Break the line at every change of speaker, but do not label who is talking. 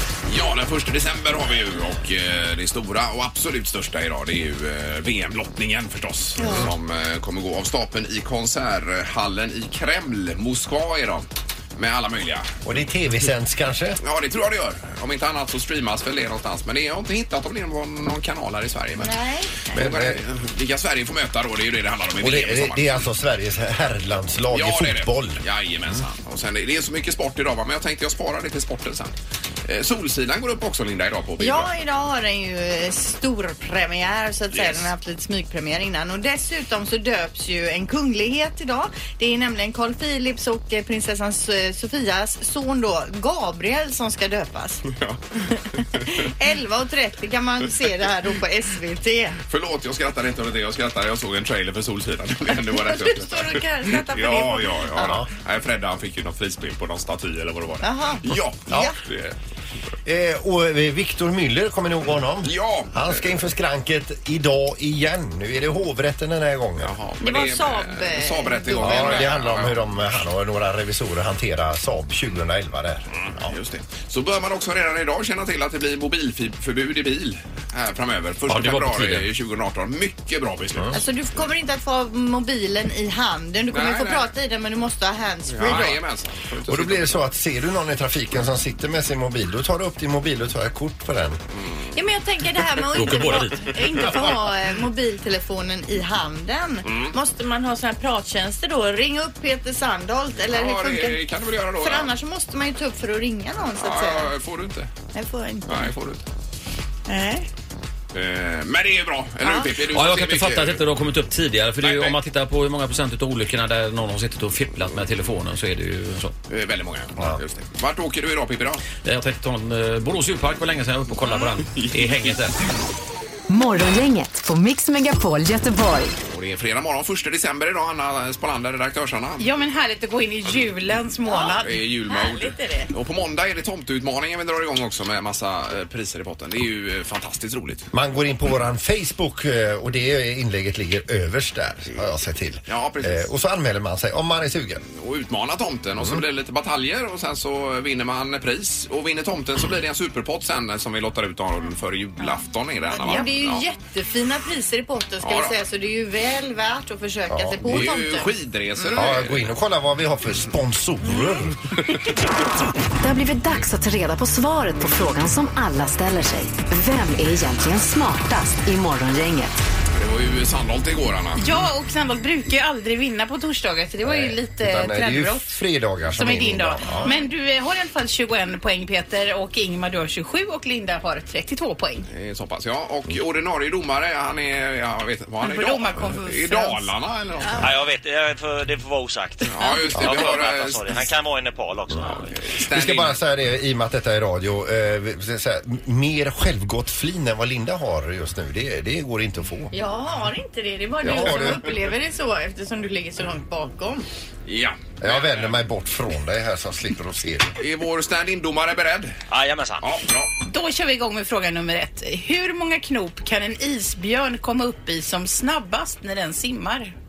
ja, den första december har vi ju och eh, det stora och absolut största idag det är ju eh, VM-lottningen förstås. Som eh, kommer gå av stapeln i konserthallen i Kreml, Moskva idag. Med alla möjliga.
Och det är tv-sänds kanske?
Ja, det tror jag det gör. Om inte annat så streamas väl det någonstans. Men det, jag har inte hittat om det är någon, någon kanal här i Sverige. Men,
Nej.
men, men eh, vilka Sverige får möta då, det är ju det det handlar om i
Och det,
VM i
det,
sommar.
det är alltså Sveriges herrlandslag i fotboll.
Det är det. Jajamensan. Och sen, är- det är så mycket sport idag va? men jag tänkte jag sparar det till sporten sen. Eh, Solsidan går upp också Linda idag på bio.
Ja, idag har den ju eh, stor premiär så att säga.
Yes.
Den har haft lite smygpremiär innan. Och dessutom så döps ju en kunglighet idag. Det är nämligen Carl Philips och eh, prinsessan eh, Sofias son då, Gabriel, som ska döpas.
Ja.
11.30 kan man se det här då på SVT.
Förlåt, jag skrattar inte över det. Jag skrattar. Jag såg en trailer för Solsidan. Det var rätt
Du
jag
står och kan- skrattar för
ja,
det.
ja, ja, Nej, Fredda han fick ju någon frispel på någon staty eller vad det var.
Jaha.
Ja.
Ja.
Det-
Eh, och eh, Viktor Müller, kommer ni ihåg honom?
Ja.
Han ska inför skranket idag igen. Nu är det hovrätten den här gången.
Jaha,
Det
men
var
är-
Saab, eh,
Saab-rättegången.
Ja, det
Ja,
handlar om
ja.
hur de, han och några revisorer hanterar Saab 2011 där.
Ja, Mm. just det. Så bör man också redan idag känna till att det blir mobilförbud i bil här framöver. Första
Ja, det var på
februari
tiden. Mm.
2018. Mycket bra beslut.
Alltså du kommer inte att få ha mobilen i handen. Du kommer
Nej,
få
nej.
prata i den men du måste ha handsfree då.
Jajamensan. Får inte
Och då
sitta-
blir det så att ser du någon i trafiken som sitter med sin mobil, då tar du upp din mobil och tar ett kort på den.
Ja, men jag tänker det här med att inte få, inte få ha eh, mobiltelefonen i handen.
Mm.
Måste man ha sådana här prattjänster då? Ringa upp Peter Sandholt eller hur
Ja,
funkar
det kan du väl göra då.
För
ja.
annars så måste man ju ta upp för att ringa någon så att säga.
Ja, får du inte.
Det får jag inte.
Nej, får du inte.
Nej.
Eh, Men det är ju bra, eller hur Pippi? Du
Ja, jag
ser
kan inte
mycket-
fatta att inte de har kommit upp tidigare. För det är
Nej,
ju,
nej.
om man tittar på hur många procent av olyckorna där någon har suttit och fipplat med telefonen så är det ju så.
Eh, Väldigt många. Just det. Vart åker du idag Pippi då?
Jag tänkte ta en eh, Borås djurpark var länge sedan jag var uppe och kollade på den i hänget där.
Morgongänget på Mix Megapol Göteborg.
Och det är fredag morgon, 1 december idag. Anna Spolander, redaktörs-Anna.
Ja men härligt att gå in i julens månad.
Det är julmode.
Härligt är det.
Och på måndag är det tomteutmaningen vi drar igång också med massa eh, priser i potten. Det är ju eh, fantastiskt roligt.
Man går in på våran Facebook eh, och det inlägget ligger överst där, har jag sett till.
Ja, precis.
Eh, Och så anmäler man sig om man är sugen.
och utmana tomten och så blir det lite bataljer och sen så vinner man pris. Och vinner tomten så blir det en superpott sen eh, som vi lottar ut dagen före julafton. Är det, Anna, va?
Ja, det är ju
Ja.
jättefina priser i potten ska
Ja,
jag
då.
säga så det är ju väl värt att försöka sig på
Det är ju
tomten.
skidresor.
Ja, gå in och kolla vad vi har för sponsorer.
Det har blivit dags att ta reda på svaret på frågan som alla ställer sig. Vem är egentligen smartast i Morgongänget?
Det var ju Sandholt igår, Anna.
Ja och Sandholt brukar ju aldrig vinna på torsdagar så det var ju lite
Utan, eh, det är ju
trendbrott.
fredagar som,
Som är din dag.
Ja.
Men du eh, har i alla fall 21 poäng Peter och Ingmar du har 27 och Linda har 32 poäng.
Det är Eh, Så pass, ja. Och ordinarie domare, han är, jag vet inte, var han
Han får
är
domarkonferens.
i Dalarna eller något.
Ja, jag vet, jag får, det får vara osagt.
Ja, just det.
Jag
Vi
har
har,
hört
eh,
att han Han kan vara i Nepal också.
Vi
stand-in.
ska bara säga det i och med att detta är radio. Eh, vi ska säga, m- mer självgott flin än vad Linda har just nu. Det, det går inte att få.
Jag har inte det, det är bara
Ja,
du som
det-
upplever det så eftersom du ligger så långt bakom.
Ja. Eh,
Jag vänder mig bort från dig här så jag slipper att se det.
Är vår stand-in-domare beredd?
Jajamensan.
Ja, bra.
Då kör vi igång med fråga nummer ett. Hur många knop kan en isbjörn komma upp i som snabbast när den simmar?